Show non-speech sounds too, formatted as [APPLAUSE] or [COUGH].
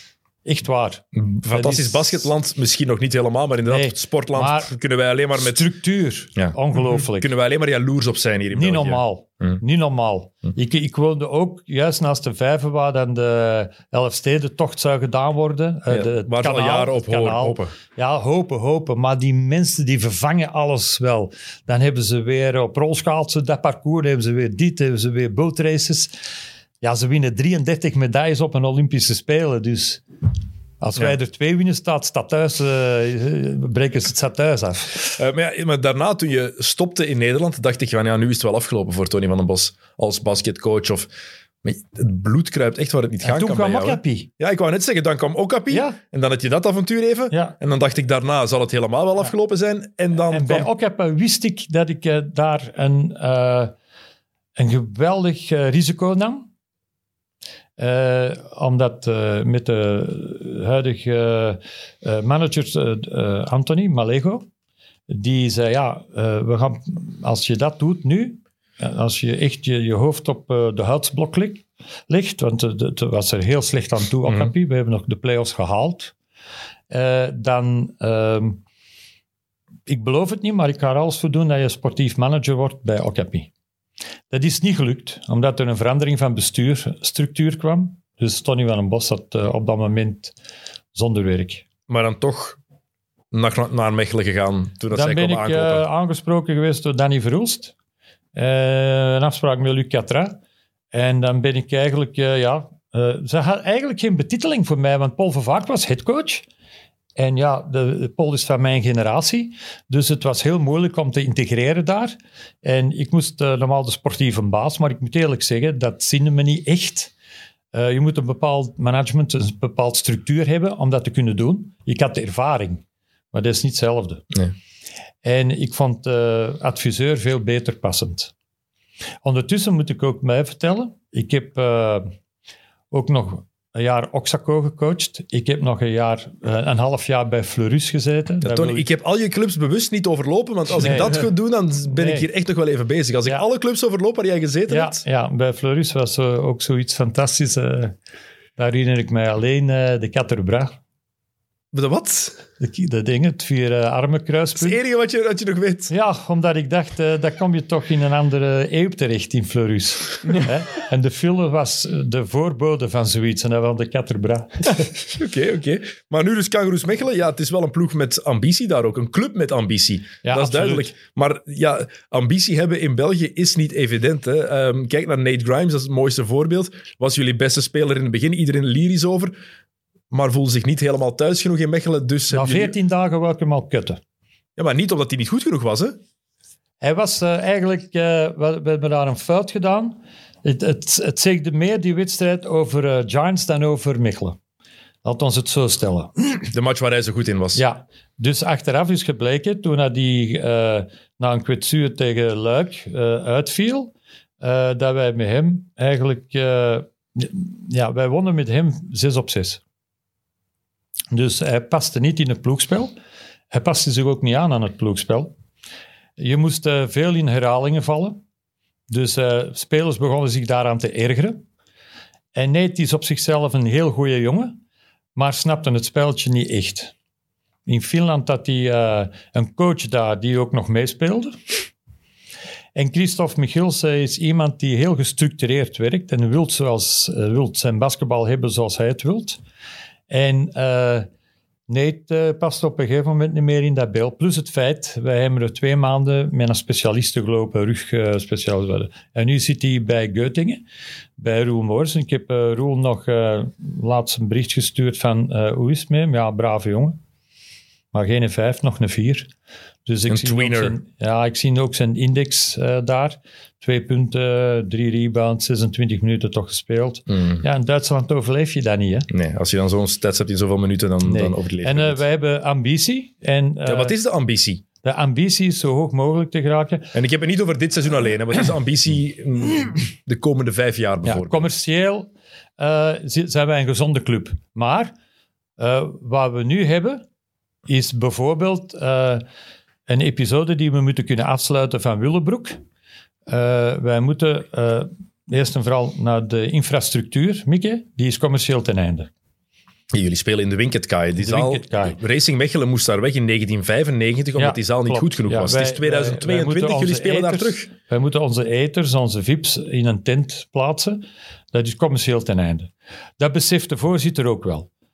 Echt waar. Fantastisch Dat is- basketland, misschien nog niet helemaal, maar inderdaad, Nee, sportland maar- kunnen wij alleen maar met... Structuur. Ja. Ongelooflijk. Kunnen wij alleen maar jaloers op zijn hier in Niet België. normaal. Hm. Niet normaal. Ik, ik woonde ook juist naast de vijver waar dan de Elfstedentocht zou gedaan worden. Eh, Ja, de, ze al jaren op hopen. Ja, hopen, hopen. Maar die mensen die vervangen alles wel. Dan hebben ze weer op rolschaatsen dat parcours, hebben ze weer dit, hebben ze weer bootraces. Ja, ze winnen 33 medailles op een Olympische Spelen. Dus als wij Ja. er twee winnen, staat stadhuis, eh, breken ze het stadhuis af. Eh, maar, ja, maar daarna, toen je stopte in Nederland, dacht ik van ja, nu is het wel afgelopen voor Tony van den Bos als basketcoach. Of, maar het bloed kruipt echt waar het niet En gaan toen kan kwam bij. Okapi. Ja, ik wou net zeggen, dan kwam Okapi. Ja. En dan had je dat avontuur even. Ja. En dan dacht ik, daarna zal het helemaal wel afgelopen zijn. En dan En bij kwam- Okapi wist ik dat ik eh, daar een, een geweldig risico nam. Eh, omdat eh, met de huidige eh, manager Anthony Malego, die zei ja, we gaan, als je dat doet nu, als je echt je, je hoofd op de huidsblok ligt, ligt want het was er heel slecht aan toe, Okapi, we hebben nog de play-offs gehaald, eh, dan... ehm, ik beloof het niet, maar ik ga er alles voor doen dat je sportief manager wordt bij Okapi. Dat is niet gelukt, omdat er een verandering van bestuurstructuur kwam. Dus Tony van den Bos zat eh, op dat moment zonder werk. maar dan toch naar, naar Mechelen gegaan toen dat Dan zij ben ik eh, aangesproken geweest door Danny Verhulst. Eh, een afspraak met Luc Catra. En dan ben ik eigenlijk, ja... ze had eigenlijk geen betiteling voor mij, want Paul Vervaart was headcoach. En ja, de, de Paul is van mijn generatie. Dus het was heel moeilijk om te integreren daar. En ik moest eh, normaal de sportieve baas, maar ik moet eerlijk zeggen, dat zinde me niet echt. Eh, je moet een bepaald management, een bepaald structuur hebben om dat te kunnen doen. Ik had de ervaring, maar dat is niet hetzelfde. Nee. En ik vond eh, adviseur veel beter passend. Ondertussen moet ik ook mij vertellen, ik heb ook nog een jaar Oxaco gecoacht. Ik heb nog een jaar, eh, een half jaar bij Fleurus gezeten. Ja, Tony, ik heb al je clubs bewust niet overlopen, want als Nee. ik dat [LAUGHS] ga doen, dan ben ik hier echt nog wel even bezig. Als ik alle clubs overloop waar jij gezeten ja, hebt, ja, bij Fleurus was ook zoiets fantastisch. eh. daar herinner ik mij alleen eh, de Caterbra. De wat? De, de ding, het vier uh, armen Dat is kruispunt. het enige wat je, wat je nog weet. Ja, omdat ik dacht, eh dat kom je toch in een andere eeuw terecht in Fleurus. En de film was eh, de voorbode van zoiets, en dat was de Katterbra. [LAUGHS] Oké, oké. Maar nu dus Kangaroos Mechelen. Ja, het is wel een ploeg met ambitie daar ook. Een club met ambitie. Ja, dat is absoluut. duidelijk. Maar ja, ambitie hebben in België is niet evident. Hè. Ehm, kijk naar Nate Grimes, dat is het mooiste voorbeeld. Was jullie beste speler in het begin. Iedereen lyrisch over. Maar voelde zich niet helemaal thuis genoeg in Mechelen. Dus Na hebben jullie- 14 dagen wou ik hem al kutten. Ja, maar niet omdat hij niet goed genoeg was, hè? Hij was eh, eigenlijk, eh, we, we hebben daar een fout gedaan. Het, het, het zegde meer die wedstrijd over eh, Giants dan over Mechelen. Laat ons het zo stellen. [CLEARS THROAT] De match waar hij zo goed in was. Ja, dus achteraf is gebleken, toen hij die, eh, na een kwetsuur tegen Luik eh, uitviel, eh, dat wij met hem eigenlijk... eh, ja, wij wonnen met hem 6 op 6. Dus hij paste niet in het ploegspel. Hij paste zich ook niet aan aan het ploegspel. Je moest eh, veel in herhalingen vallen. Dus eh, spelers begonnen zich daaraan te ergeren. En Nate is op zichzelf een heel goede jongen, maar snapte het spelletje niet echt. In Finland had hij eh, een coach daar die ook nog meespeelde. En Christophe Michiels eh, is iemand die heel gestructureerd werkt en wilt, zoals, wilt zijn basketbal hebben zoals hij het wilt. En eh Nate eh, past op een gegeven moment niet meer in dat beeld. Plus het feit, wij hebben er twee maanden met een specialiste gelopen, rugspecialist. en nu zit hij bij Göttingen, bij Roel Moors. Ik heb eh, Roel nog laatst een bericht gestuurd van hoe is het met hem? Ja, brave jongen. Maar geen een vijf, nog een vier. Dus ik Een zie tweener. zijn, ja, ik zie ook zijn index eh, daar. Twee punten, drie rebounds, 26 minuten toch gespeeld. Hmm. Ja, in Duitsland overleef je dat niet, hè? Nee, als je dan zo'n stats hebt in zoveel minuten, dan, Nee. dan overleef je En eh, het. wij hebben ambitie. En eh, Ja, wat is de ambitie? de ambitie is zo hoog mogelijk te geraken. En ik heb het niet over dit seizoen alleen. Hè. Wat is de ambitie mm, de komende vijf jaar Ja, bijvoorbeeld? commercieel eh, zi- zijn wij een gezonde club. Maar eh, wat we nu hebben, is bijvoorbeeld eh, een episode die we moeten kunnen afsluiten van Willebroek. Eh, wij moeten eh, eerst en vooral naar de infrastructuur, Mieke. Die is commercieel ten einde. Jullie spelen in de Winketkaai. Die De zaal, Winketkaai. Racing Mechelen moest daar weg in 1995, omdat Ja, die zaal niet klopt. goed genoeg Ja, was. wij- het is wij- wij 2022, moeten jullie spelen daar terug. Wij moeten onze eters, onze VIP's in een tent plaatsen. Dat is commercieel ten einde. Dat beseft de voorzitter ook wel.